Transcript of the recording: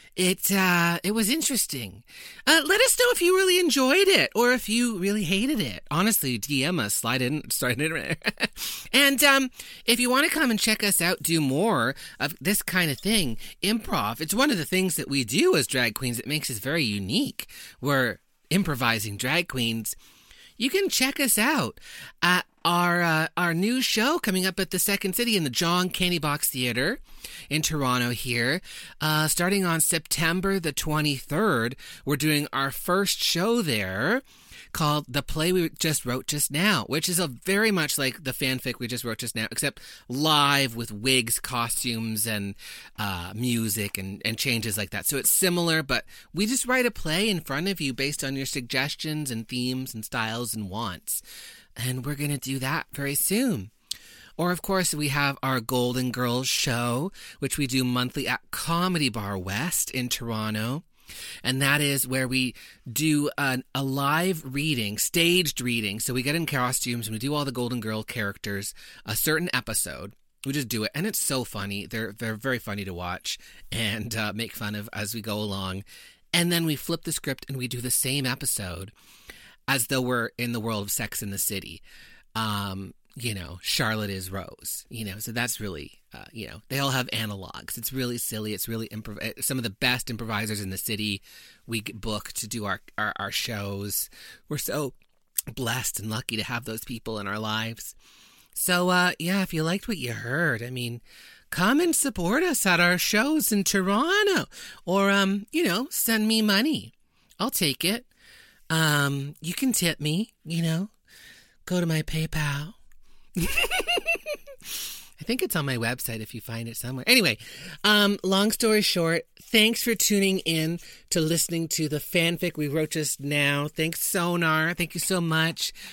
It uh, it was interesting. Uh, let us know if you really enjoyed it or if you really hated it. Honestly, DM us, slide in, slide in. and um, if you want to come and check us out, do more of this kind of thing, improv. It's one of the things that we do as drag queens that makes us very unique. We're improvising drag queens you can check us out at our uh, our new show coming up at the Second City in the John Candy Box Theater in Toronto here, uh, starting on September the twenty third. We're doing our first show there called the play we just wrote just now which is a very much like the fanfic we just wrote just now except live with wigs costumes and uh, music and, and changes like that so it's similar but we just write a play in front of you based on your suggestions and themes and styles and wants and we're going to do that very soon or, of course, we have our Golden Girls show, which we do monthly at Comedy Bar West in Toronto. And that is where we do an, a live reading, staged reading. So we get in costumes and we do all the Golden Girl characters, a certain episode. We just do it, and it's so funny. They're they're very funny to watch and uh, make fun of as we go along. And then we flip the script and we do the same episode as though we're in the world of Sex in the City. Um, you know, Charlotte is Rose. You know, so that's really, uh, you know, they all have analogs. It's really silly. It's really improv. eh, Some of the best improvisers in the city we get booked to do our, our our shows. We're so blessed and lucky to have those people in our lives. So, uh, yeah, if you liked what you heard, I mean, come and support us at our shows in Toronto, or um, you know, send me money. I'll take it. Um, you can tip me, you know. Go to my PayPal. I think it's on my website if you find it somewhere. Anyway, um, long story short, thanks for tuning in to listening to the fanfic we wrote just now. Thanks, Sonar. Thank you so much.